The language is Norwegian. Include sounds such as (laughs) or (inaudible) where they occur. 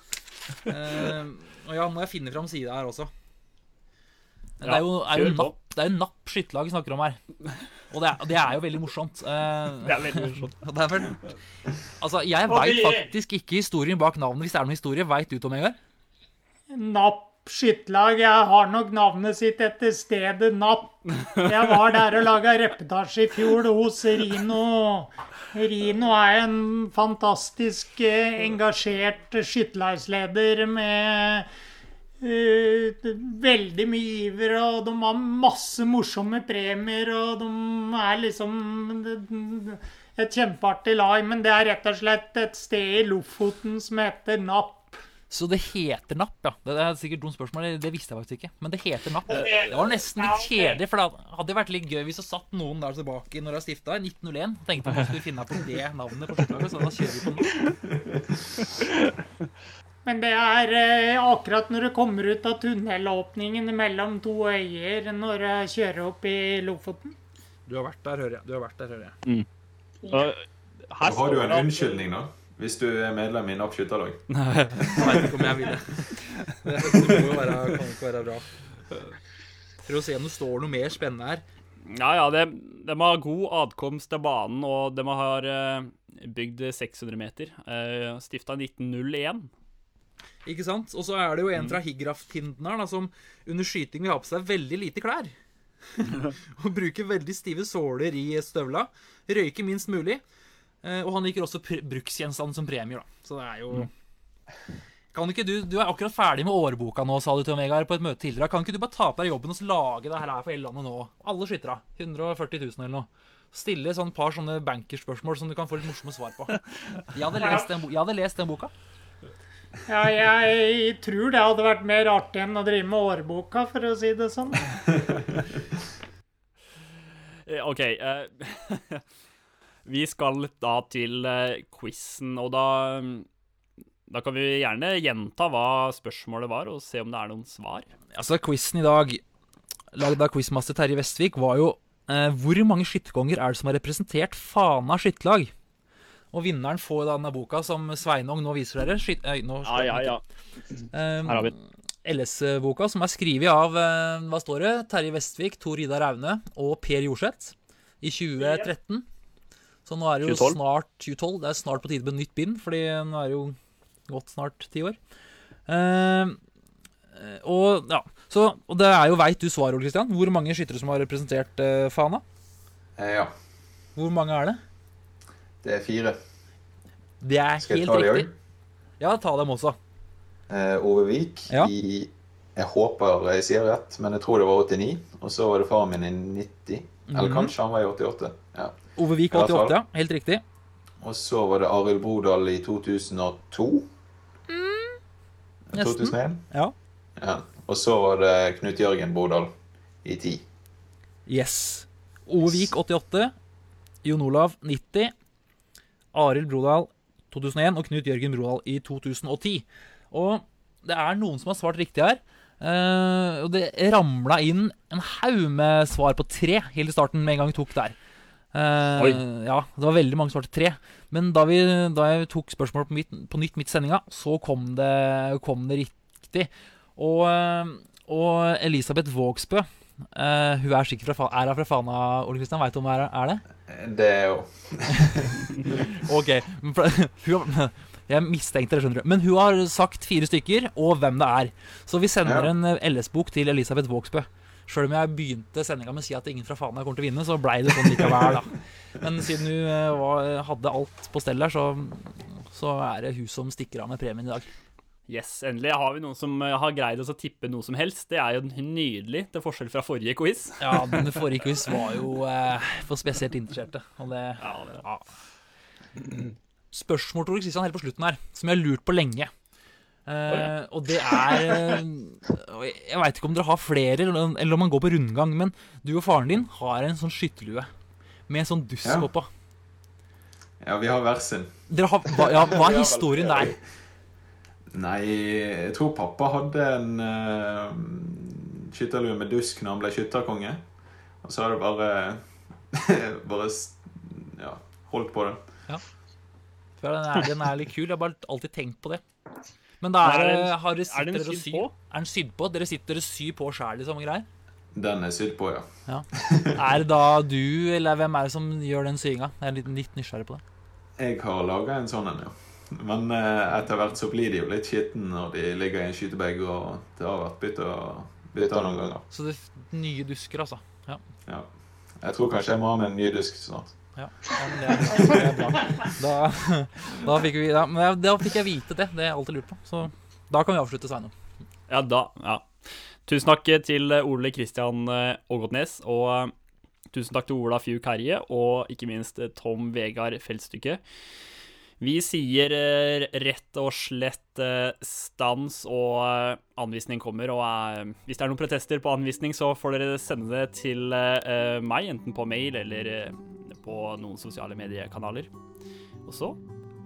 uh, (laughs) og ja, må jeg finne fram sida her også. Men det er jo, er jo napp, det er jo napp skytterlag vi snakker om her. Og det er, det er jo veldig morsomt. Eh, Det er veldig morsomt. (laughs) Det er vel Altså, jeg veit faktisk ikke historien bak navnet, hvis det er noen historie. Veit du, Tom Vegard? Napp skytterlag. Jeg har nok navnet sitt etter stedet Napp. Jeg var der og laga reportasje i fjor hos Rino. Rino er en fantastisk eh, engasjert skytterlagsleder med veldig mye iver, og de har masse morsomme premier, og de er liksom et kjempeartig lag. Men det er rett og slett et sted i Lofoten som heter Napp. Så det heter Napp, ja. Det er sikkert dumt spørsmål, det- visste jeg faktisk ikke. Men det heter Napp. Det var nesten litt kjedelig, for det hadde vært litt gøy hvis det satt noen der tilbake når jeg stifta i 1901. Tenkte man skulle finne på det navnet på skytterlaget, så da kjører vi på Napp. (laughs) Men det er eh, akkurat når du kommer ut av tunnelåpningen mellom to øyer når jeg kjører opp i Lofoten. Du har vært der, hører jeg. Du har vært der, hører jeg. Da har du en unnskyldning, da. Hvis du er medlem i NAP skytterlag. (laughs) Jeg veit ikke om jeg vil det. (laughs) Det må jo være, kan ikke være bra. Prøv å se om det står noe mer spennende her. Ja, ja, de, de har god adkomst til banen, og de har eh, bygd 600 meter. Uh, Stifta 1901. Ikke sant? Og så er det jo en fra Higraf-Tinden her da, som under skyting vil ha på seg veldig lite klær. (laughs) og bruker veldig stive såler i støvla. Røyker minst mulig. Eh, og han liker også bruksgjenstand som premier, da. Så det er jo Kan ikke du Du er akkurat ferdig med årboka nå, sa du til Vegard på et møte tidligere. Kan ikke du bare ta på deg jobben og lage det her for hele landet nå? Alle skyttere. 140 000 eller noe. Stille sånn par sånne bankerspørsmål som du kan få litt morsomme svar på. (laughs) Jeg hadde lest den, bo jeg hadde lest den boka. Ja, jeg tror det hadde vært mer artig enn å drive med årboka, for å si det sånn. (laughs) Eh, OK. Uh, (laughs) vi skal da til uh, quizen, og da mm, Da kan vi gjerne gjenta hva spørsmålet var, og se om det er noen svar. Altså, quizen i dag, lagd av quizmaster Terje Vestvik, var jo uh, Hvor mange skytterkonger er det som har representert Fana skytterlag? Og vinneren får denne boka som Sveinung nå viser dere. Skyt, øy, nå Ja, ja, ja. Eh, Her har vi LS-boka, som er skrevet av eh, hva står det? Terje Vestvik, Tor Idar Aune og Per Jorseth i 2013. Så nå er det jo 2012. snart 2012. Det er snart på tide med nytt bind, fordi nå er det jo gått snart ti år. Uh, og ja, så, og det er jo veit du svaret, Ole Kristian. Hvor mange skyttere som har representert uh, Fana? Eh, ja. Hvor mange er det? Det er fire. Det er Skal jeg helt ta de riktig. òg? Ja, ta dem også. Eh, Ove Vik Ja. i Jeg håper jeg sier rett, men jeg tror det var 89. Og så var det faren min i 90. Eller Mhm. kanskje han var i 88. Ja. Ove Vik I 88, ja. Helt riktig. Og så var det Arild Brodal i 2002. nesten. 2001. Ja. Ja. Og så var det Knut Jørgen Brodal i 10. Yes. Ove Vik 88. Jon Olav 90. Arild Brodal 2001 og Knut Jørgen Brodal i 2010. Og det er noen som har svart riktig her. Uh, og det ramla inn en haug med svar på tre helt i starten med en gang vi tok der. Uh, Ja, det var veldig mange svar svarte tre. Men da, vi, da jeg tok spørsmålet på, mitt, på nytt midt i sendinga, så kom det, kom det riktig. Og, eh, og Elisabeth Vågsbø uh, Hun er sikkert fra, er fra Fana, Ole Kristian? Veit du om hun er, er det? Det er jo (laughs) Ok. (laughs) jeg mistenkte det, skjønner du. Men hun har sagt fire stykker, og hvem det er. Så vi sender Ja. en eh, LS-bok til Elisabeth Vågsbø. Sjøl om jeg begynte sendinga med å si at ingen fra Fana kommer til å vinne, så blei det sånn likevel, da. (laughs) Men siden hun eh, var, hadde alt på stell der, så, så er det hun som stikker av med premien i dag. Yes, endelig har vi noen som eh, har greid oss å tippe noe som helst. Det er jo nydelig, til forskjell fra forrige quiz. (laughs) Ja, den forrige quiz var jo eh, for spesielt interesserte. Og det Ja, det ja. Spørsmål til Ole Kristian helt på slutten her, som jeg har lurt på lenge. Eh, og det er eh, Jeg, veit ikke om dere har flere, eller om man går på rundgang, men du og faren din har en sånn skytterlue med en sånn dusk Ja. oppå. Ja, vi har hver sin. Dere har, hva, ja, hva er historien der? (laughs) Nei, jeg tror pappa hadde en uh, skytterlue med dusk når han ble skytterkonge. Og så har det bare (laughs) Bare ja, holdt på det. For den, er, den er litt kul. Jeg har bare alltid tenkt på det. Men da er, Er det har dere Er sitter dere sydd på? Er den sydd på? Dere sitter dere syr på sjæl, i samme greier? Den er sydd på, ja. Er det da du, eller hvem er det som gjør den syinga? Jeg er litt, litt nysgjerrig på det. Jeg har laga en sånn en, ja. Men eh, etter hvert så blir de jo litt skitne når de ligger i en skytebag, og det har vært bytta bytte noen ganger. Så det er nye dusker, altså. Ja. Ja. Jeg tror kanskje jeg må ha med en ny dusk snart. Ja, ja, det, er, er bra. Da, da, fikk vi, da, da fikk jeg vite det. Det har jeg alltid lurt på. Så da kan vi avslutte, Sveinung. Ja, da Ja. Tusen takk til Ole Kristian eh, Ågotnes, og eh, tusen takk til Ola Fjuk Herje, og ikke minst Tom Vegard Feltstykke. Vi sier eh, rett og slett eh, stans, og eh, anvisning kommer. Og hvis det er noen protester på anvisning, så får dere sende det til meg, enten på mail eller på noen sosiale mediekanaler. Og så